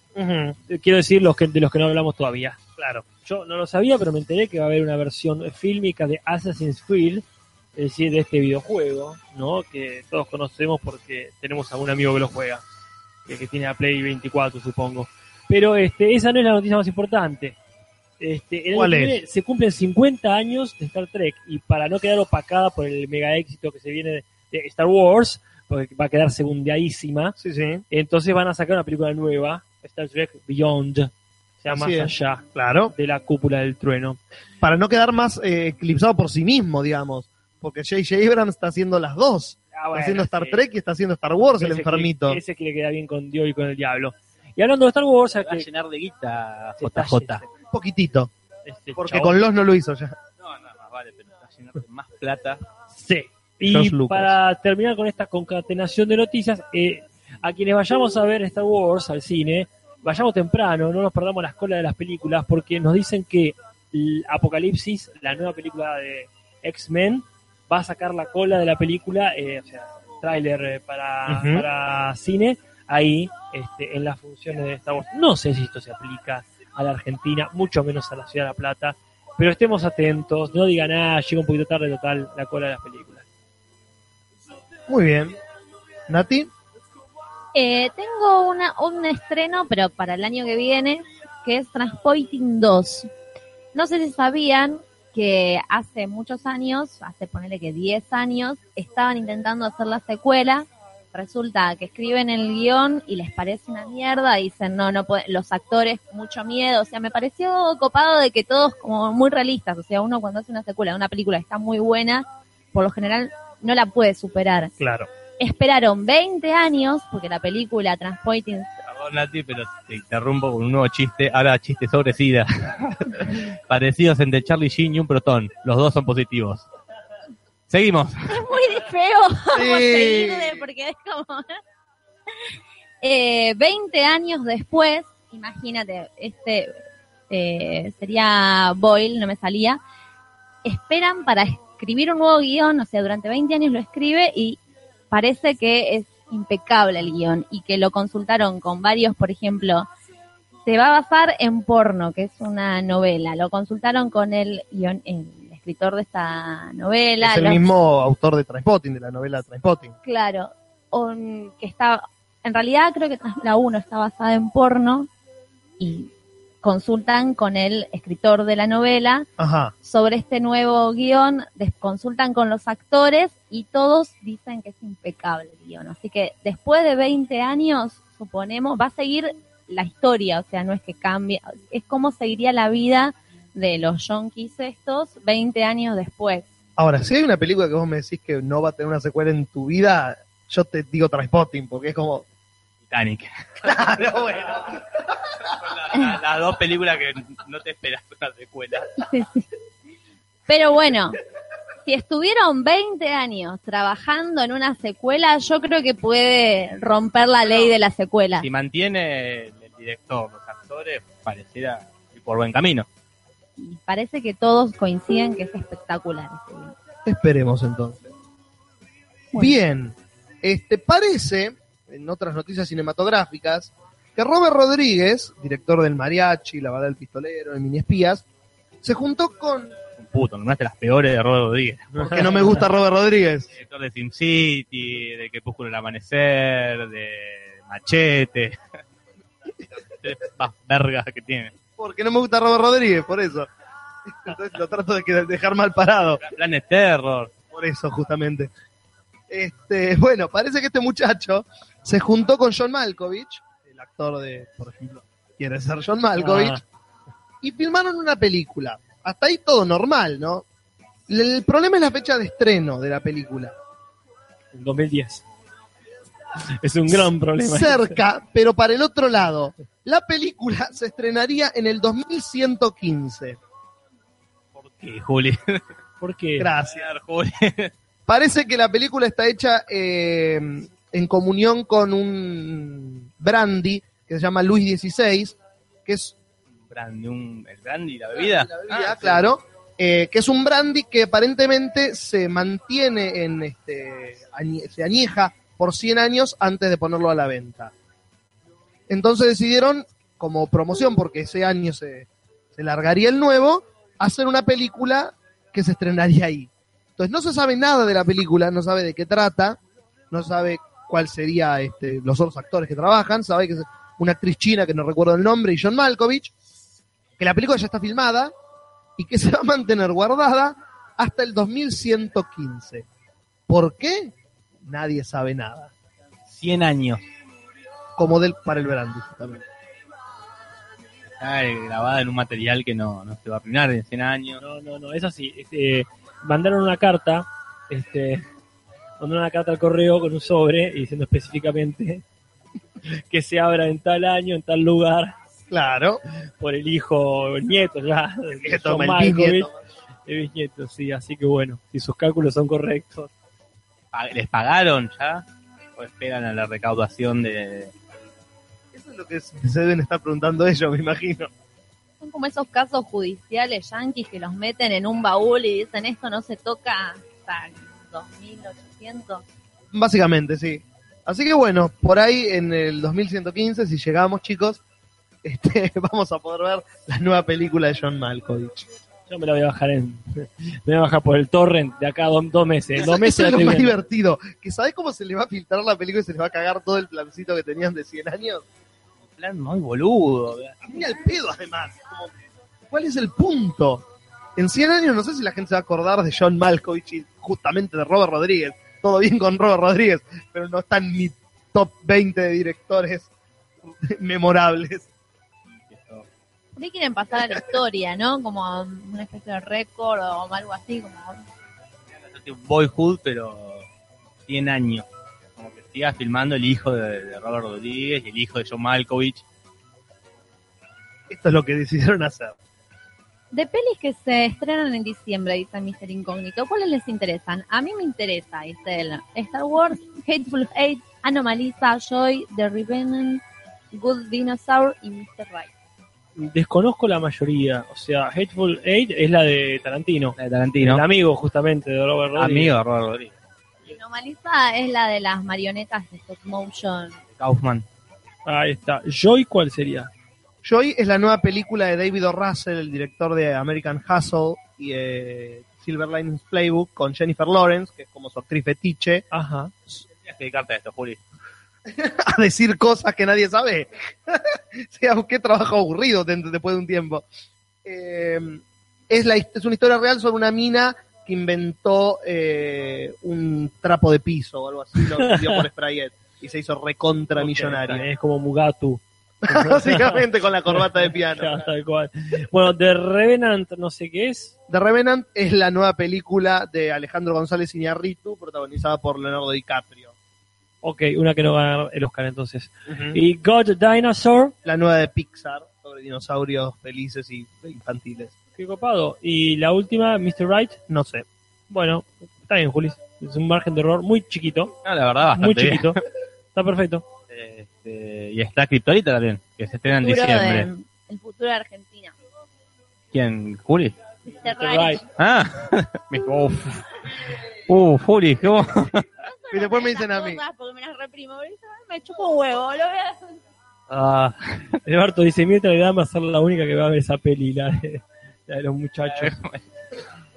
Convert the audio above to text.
Eh, Quiero decir los que, de los que no hablamos todavía. Claro. Yo no lo sabía, pero me enteré que va a haber una versión fílmica de Assassin's Creed, es decir, de este videojuego, ¿no? Que todos conocemos porque tenemos algún amigo que lo juega, que, que tiene la Play 24, supongo. Pero este, esa no es la noticia más importante. Este, ¿Cuál que es? se cumplen 50 años de Star Trek y para no quedar opacada por el mega éxito que se viene de, Star Wars, porque va a quedar segundadísima, Sí, sí. entonces van a sacar una película nueva, Star Trek Beyond, o sea, más allá Claro. de la cúpula del trueno. Para no quedar más eh, eclipsado por sí mismo, digamos. Porque J.J. Abrams está haciendo las dos. Ah, Está haciendo Star. Trek y está haciendo Star Wars, el enfermito. quiere- ese quiere quedar bien con Dios y con el diablo. Y hablando de Star Wars, se va a que- llenar de guita JJ. yendo- Un poquitito. este Porque chabón- con los no lo hizo ya. No, no, más vale, pero está llenar de más plata. Sí. Y para terminar con esta concatenación de noticias, eh, a quienes vayamos a ver Star Wars al cine, vayamos temprano, no nos perdamos las colas de las películas, porque nos dicen que Apocalipsis, la nueva película de X-Men, va a sacar la cola de la película, eh, o sea, tráiler eh, para, para cine, ahí este, en las funciones de Star Wars. No sé si esto se aplica a la Argentina, mucho menos a la Ciudad de La Plata, pero estemos atentos, no digan, ah, llega un poquito tarde total la cola de las películas. Muy bien. Nati, Eh, tengo una, un estreno, pero para el año que viene, que es Transpoiting 2. No sé si sabían que hace muchos años, hace ponerle que 10 años, estaban intentando hacer la secuela. Resulta que escriben el guion y les parece una mierda, dicen no, no pueden, los actores mucho miedo, o sea, me pareció copado de que todos como muy realistas, o sea, uno cuando hace una secuela de una película que está muy buena, por lo general no la puede superar. claro. Esperaron 20 años, porque la película Transpoiting Perdón, Nati, pero te interrumpo con un nuevo chiste. Ahora chiste sobre SIDA. Parecidos entre Charlie Sheen y un protón. Los dos son positivos. Seguimos. es muy feo Sí. porque es como eh, 20 años después imagínate este eh, sería Boyle no me salía esperan para escribir un nuevo guion o sea durante 20 años lo escribe y parece que es impecable el guion y que lo consultaron con varios por ejemplo se va a basar en porno que es una novela lo consultaron con el guion el escritor de esta novela es el los- mismo autor de Transpotting, de la novela Transpotting. Claro, on- que está, en realidad creo que la 1 está basada en porno y consultan con el escritor de la novela Ajá. sobre este nuevo guion, consultan con los actores y todos dicen que es impecable el guion. Así que después de 20 años, suponemos, va a seguir la historia, o sea, no es que cambie, es como seguiría la vida de los yonkis estos 20 años después. Ahora, si hay una película que vos me decís que no va a tener una secuela en tu vida, yo te digo Transpotting, porque es como. Titanic. Claro, bueno. Son la- la- las dos películas que no te esperas una secuela. Pero bueno, si estuvieron 20 años trabajando en una secuela, yo creo que puede romper la ley de la secuela. Si mantiene el director, los actores, pareciera ir por buen camino. Y parece que todos coinciden que es espectacular este guion. Esperemos entonces. Bueno. Bien. Este parece, en otras noticias cinematográficas, que Robert Rodríguez, director del Mariachi, La Bala del Pistolero, el Mini Espías, se juntó con... Un puto, nombraste las peores de Robert Rodríguez. Porque no me gusta Robert Rodríguez. Director de SimCity, de Crepúsculo el Amanecer, de Machete. Más vergas que tiene. Porque no me gusta Robert Rodríguez, por eso. Entonces lo trato de dejar mal parado. Planet Terror. Por eso, justamente. Este, bueno, parece que este muchacho se juntó con John Malkovich, el actor de, por ejemplo, quiere ser John Malkovich, Ah. y filmaron una película. Hasta ahí todo normal, ¿no? El problema es la fecha de estreno de la película. En 2010. Es un gran problema. Cerca, pero para el otro lado. La película se estrenaría en el 2115. ¿Por qué, Juli? Porque Gracias. Juli. Parece que la película está hecha eh, en comunión con un brandy que se llama Luis XVI, que es Brandy, un- el brandy, la bebida. la bebida, Ah, sí. claro, eh, que es un brandy que aparentemente se mantiene en este, añe- se añeja por 100 años antes de ponerlo a la venta. Entonces decidieron, como promoción, porque ese año se, se largaría el nuevo, hacer una película que se estrenaría ahí. Entonces no se sabe nada de la película, no sabe de qué trata, no sabe cuál sería este, los otros actores que trabajan, sabe que es una actriz china que no recuerdo el nombre y John Malkovich, que la película ya está filmada y que se va a mantener guardada hasta el 2115. ¿Por qué? Nadie sabe nada. 100 años. Como del para el brandy también. Está eh, grabada en un material que no, no se va a arruinar en 100 años. No, no, no, es así. Este, mandaron una carta, este, mandaron una carta al correo con un sobre y diciendo específicamente que se abra en tal año, en tal lugar, Claro. por el hijo, el nieto ya, de Nieto, el bisnieto. el bisnieto, sí, así que bueno, si sus cálculos son correctos. ¿Les pagaron ya? ¿O esperan a la recaudación de...? Es lo que se deben estar preguntando ellos, me imagino. Son como esos casos judiciales yanquis que los meten en un baúl y dicen esto no se toca hasta el 2800. Básicamente, sí. Así que bueno, por ahí en el 2115, si llegamos, chicos, este, vamos a poder ver la nueva película de John Malkovich. Yo me la voy a bajar en, me voy a bajar por el torrent de acá dos, dos meses. Dos meses eso es lo más viendo. divertido. Que ¿sabés cómo se le va a filtrar la película y se les va a cagar todo el plancito que tenían de 100 años? Plan muy boludo. Ni al pedo, además. Como, ¿Cuál es el punto? En 100 años no sé si la gente se va a acordar de John Malkovich y justamente de Robert Rodríguez. Todo bien con Robert Rodríguez, pero no está en mi top 20 de directores memorables. Por quieren pasar a la historia, ¿no? Como una especie de récord o algo así, como Boyhood, pero 100 años. Siga filmando el hijo de, de Robert Rodríguez y el hijo de John Malkovich. Esto es lo que decidieron hacer. De pelis que se estrenan en diciembre, dice Mr. Incógnito, ¿cuáles les interesan? A mí me interesa, dice él. Star Wars, Hateful Eight, Anomalisa, Joy, The Revenant, Good Dinosaur y Mr. Right. Desconozco la mayoría, o sea, Hateful Eight es la de Tarantino, La de Tarantino. el amigo justamente de Robert Rodríguez. Amigo de Robert Rodríguez. Y Anomalisa es la de las marionetas de stop motion. Kaufman. Ahí está. Joy, ¿cuál sería? Joy es la nueva película de David O. Russell, el director de American Hustle y eh, Silver Linings Playbook, con Jennifer Lawrence, que es como su actriz fetiche, Ajá. Tienes que dedicarte a esto, Juli. a decir cosas que nadie sabe. o sea, qué trabajo aburrido de- después de un tiempo. Eh, es, la, es una historia real sobre una mina que inventó eh, un trapo de piso o algo así, lo vendió por Sprayet y se hizo recontra Ok, millonaria. Es como Mugatu. Básicamente con la corbata de piano. Claro, tal cual. Bueno, The Revenant, no sé qué es. The Revenant es la nueva película de Alejandro González Iñárritu, protagonizada por Leonardo DiCaprio. Ok, una que no va a ganar el Oscar entonces. Y God Dinosaur, La nueva de Pixar, sobre dinosaurios felices y infantiles. Qué copado. Y la última, Mr. Right. No sé. Bueno, está bien, Juli. Es un margen de error muy chiquito. No, la verdad, bastante Muy bien. chiquito. Está perfecto. Este, y está Kryptonita también, que se estrena en diciembre. de- el futuro de Argentina. ¿Quién? ¿Juli? Mr. Right. Ah, me- uf. Uh, Juli, ¿qué vos? Y después me dicen a mí. Porque me las reprimo. Me chupo un huevo. Lo a... Ah, Alberto dice, mientras le da a ser la única que va a ver esa peli, la de, la de los muchachos.